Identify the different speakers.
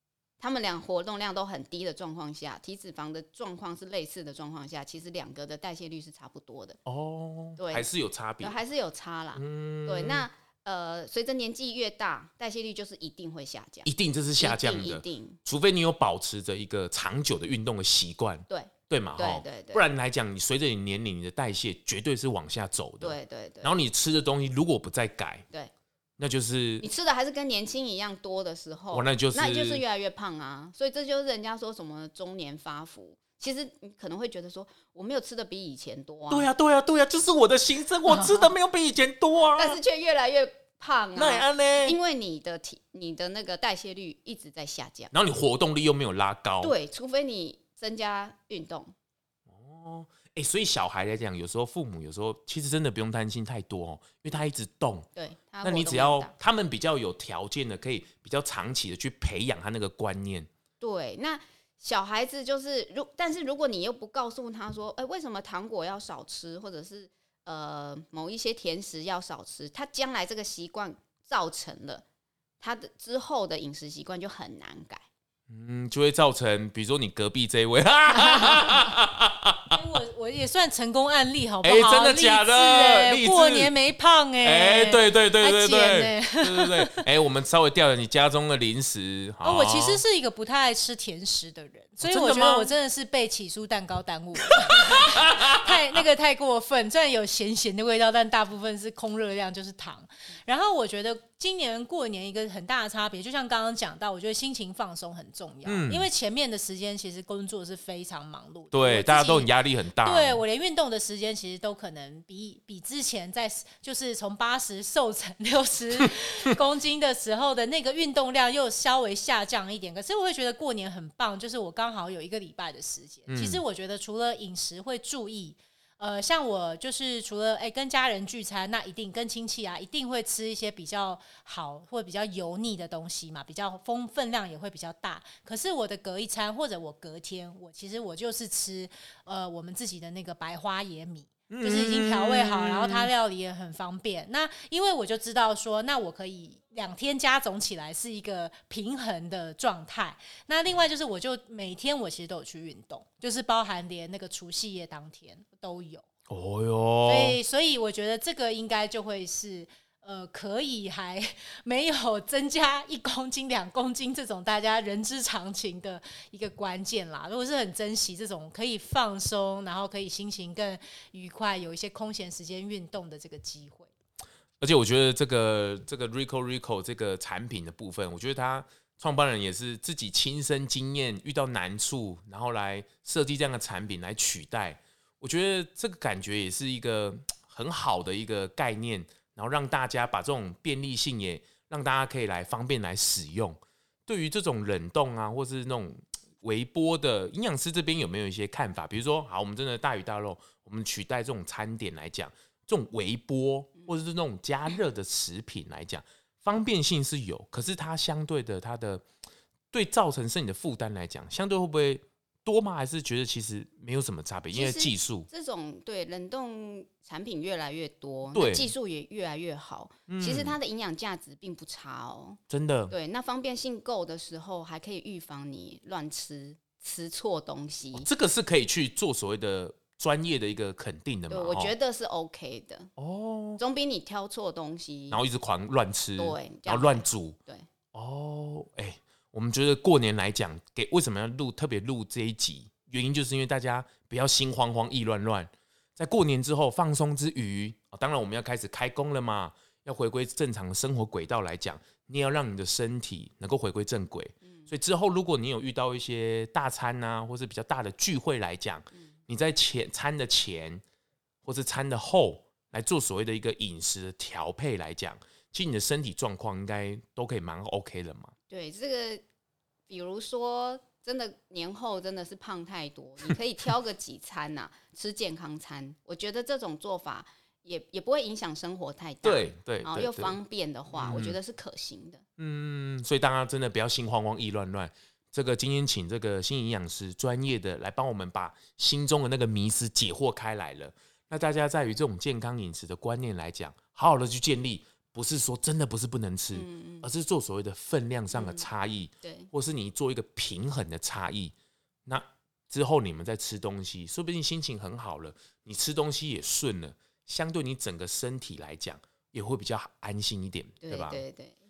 Speaker 1: 他们俩活动量都很低的状况下，体脂肪的状况是类似的状况下，其实两个的代谢率是差不多的，
Speaker 2: 哦，
Speaker 1: 对
Speaker 2: 还是有差别。
Speaker 1: 还是有差啦。
Speaker 2: 嗯，
Speaker 1: 对，那呃，随着年纪越大，代谢率就是一定会下降，
Speaker 2: 一定这是下降
Speaker 1: 一定一
Speaker 2: 的，
Speaker 1: 定
Speaker 2: 除非你有保持着一个长久的运动的习惯，
Speaker 1: 对
Speaker 2: 对嘛？
Speaker 1: 对
Speaker 2: 哈，
Speaker 1: 对
Speaker 2: 哦
Speaker 1: 对
Speaker 2: 不然来讲，你随着你年龄，你的代谢绝对是往下走的。，
Speaker 1: 对对对
Speaker 2: 然。后你吃的东西如果不再改，
Speaker 1: 对，
Speaker 2: 那就是
Speaker 1: 你吃的还是跟年轻一样多的时候，
Speaker 2: 哦那就是
Speaker 1: 那就是越来越胖啊。所以这就是人家说什么中年发福。其实你可能会觉得说，我没有吃的比以前多啊，
Speaker 2: 对呀、对呀、对呀、就是我的行程， 我吃的没有比以前多啊。
Speaker 1: 但是却越来越胖
Speaker 2: 那哎也
Speaker 1: 啊，
Speaker 2: 安呢？
Speaker 1: 因为你的体、你的那个代谢率一直在下降。
Speaker 2: 然后你活动力又没有拉高，
Speaker 1: 对，除非你增加运动，
Speaker 2: 哦，哎、所以小孩来讲，有时候父母有时候其实真的不用担心太多哦，因为他一直动。
Speaker 1: 对，它
Speaker 2: 那你
Speaker 1: 活动
Speaker 2: 只
Speaker 1: 量
Speaker 2: 要
Speaker 1: 大
Speaker 2: 他们比较有条件的，可以比较长期的去培养他那个观念。
Speaker 1: 对那。小孩子就是，如但是如果你又不告诉他说，哎、为什么糖果要少吃，或者是呃某一些甜食要少吃，他将来这个习惯造成了他的之后的饮食习惯就很难改。
Speaker 2: 嗯，就会造成，比如说你隔壁这一位，
Speaker 3: 哎我我也算成功案例，好不
Speaker 2: 哎
Speaker 3: 好？
Speaker 2: 真的
Speaker 3: 励
Speaker 2: 假
Speaker 3: 志
Speaker 2: 的
Speaker 3: 哎
Speaker 2: 励志
Speaker 3: 过年没胖哎、
Speaker 2: 哎、对对对
Speaker 3: 还
Speaker 2: 对对，
Speaker 3: 减呢
Speaker 2: 对对对， 哎、我们稍微调了你家中的零食。
Speaker 3: 哦，我其实
Speaker 2: 是
Speaker 3: 是一个不太爱吃甜食的人，所以
Speaker 2: 哦真
Speaker 3: 我
Speaker 2: 的
Speaker 3: 觉
Speaker 2: 吗
Speaker 3: 得我真的是被起酥蛋糕耽误了， 太那个太过分。虽然有咸咸的味道，但大部分是空热量，就是糖。然后我觉得今年过年一个很大的差别，就像刚刚讲到，我觉得心情放松很重要，
Speaker 2: 嗯
Speaker 3: 因为前面的时间其实工作是非常忙碌的，我自
Speaker 2: 对，
Speaker 3: 己
Speaker 2: 大家都很压力很大。
Speaker 3: 对我连运动的时间其实都可能比比之前在就是从八十瘦成六十公斤的时候的那个运动量又稍微下降一点。可是我会觉得过年很棒，就是我刚好有一个礼拜的时间。其实我觉得除了饮食会注意。呃，像我就是除了哎、跟家人聚餐，那一定跟亲戚啊，一定会吃一些比较好或比较油腻的东西嘛，比较丰分量也会比较大。可是我的隔一餐或者我隔天，我其实我就是吃呃我们自己的那个白花椰米。就是已经调味好，然后它料理也很方便。那因为我就知道说，那我可以两天加总起来是一个平衡的状态。那另外就是，我就每天我其实都有去运动，就是包含连那个除夕夜当天都有。
Speaker 2: 哦
Speaker 3: 所
Speaker 2: 哟，
Speaker 3: 以，所以我觉得这个应该就会是。呃，可以还没有增加一公斤、两公斤这种大家人之常情的一个关键啦。如果是很珍惜这种可以放松，然后可以心情更愉快，有一些空闲时间运动的这个机会，
Speaker 2: 而且我觉得这个这个 Rico Rico 这个产品的部分，我觉得他创办人也是自己亲身经验遇到难处，然后来设计这样的产品来取代。我觉得这个感觉也是一个嗯很好的一个概念，然后让大家把这种便利性也让大家可以来方便来使用。对于这种冷冻啊，或是那种嗯微波的，营养师这边有没有一些看法？比如说，好，我们真的大鱼大肉，我们取代这种餐点来讲，这种微波
Speaker 1: 嗯
Speaker 2: 或者是那种加热的食品来讲，方便性是有，可是它相对的，它的对造成身体的负担来讲，相对会不会多吗？还是觉得其实没有什么差别，因为
Speaker 1: 其实
Speaker 2: 技术。
Speaker 1: 这种对冷冻产品越来越多，
Speaker 2: 对嗯
Speaker 1: 那技术也越来越好，其实它的营养价值并不差哦。
Speaker 2: 真的
Speaker 1: 对，那方便性够的时候，还可以预防你乱吃吃错东西。
Speaker 2: 这个是可以去做所谓的专业的一个肯定的嘛？
Speaker 1: 对，我
Speaker 2: 哦
Speaker 1: 觉得是 OK 的，
Speaker 2: 哦，
Speaker 1: 总比你挑错东西
Speaker 2: 然。后一直狂乱吃，
Speaker 1: 对
Speaker 2: 然后乱煮，
Speaker 1: 对，
Speaker 2: 哦，哎、我们觉得过年来讲，给为什么要录特别录这一集？原因就是因为大家不要心慌慌、意乱乱，在过年之后放松之余、哦，当然我们要开始开工了嘛，要回归正常的生活轨道来讲，你也要让你的身体能够回归正轨。所以之后，如果你有遇到一些大餐啊，或是比较大的聚会来讲，你在前餐的前或是餐的后，来做所谓的一个饮食的调配来讲，其实你的身体状况应该都可以蛮 OK 的嘛。
Speaker 1: 对，这个比如说，真的年后真的是胖太多，你可以挑个几餐呐、吃健康餐。 我觉得这种做法也也不会影响生活太大，
Speaker 2: 对对，
Speaker 1: 然后
Speaker 2: 对
Speaker 1: 哦又
Speaker 2: 对
Speaker 1: 方便的话，我
Speaker 2: 嗯
Speaker 1: 觉得是可行的。
Speaker 2: 嗯，所以大家真的不要心慌慌、意乱乱。这个今天请这个新营养师专业的来帮我们把心中的那个迷思解惑开来了。那大家在于这种健康饮食的观念来讲，好好的去建立，不是说真的不是不能吃，
Speaker 1: 嗯
Speaker 2: 而
Speaker 1: 嗯，
Speaker 2: 是做所谓的分量上的
Speaker 1: 嗯
Speaker 2: 差异，
Speaker 1: 对，
Speaker 2: 或是你做一个平衡的差异。那之后你们在吃东西，说不定心情很好了，你吃东西也顺了，相对你整个身体来讲也会比较安心一点，对
Speaker 1: 对
Speaker 2: 吧？
Speaker 1: 对对，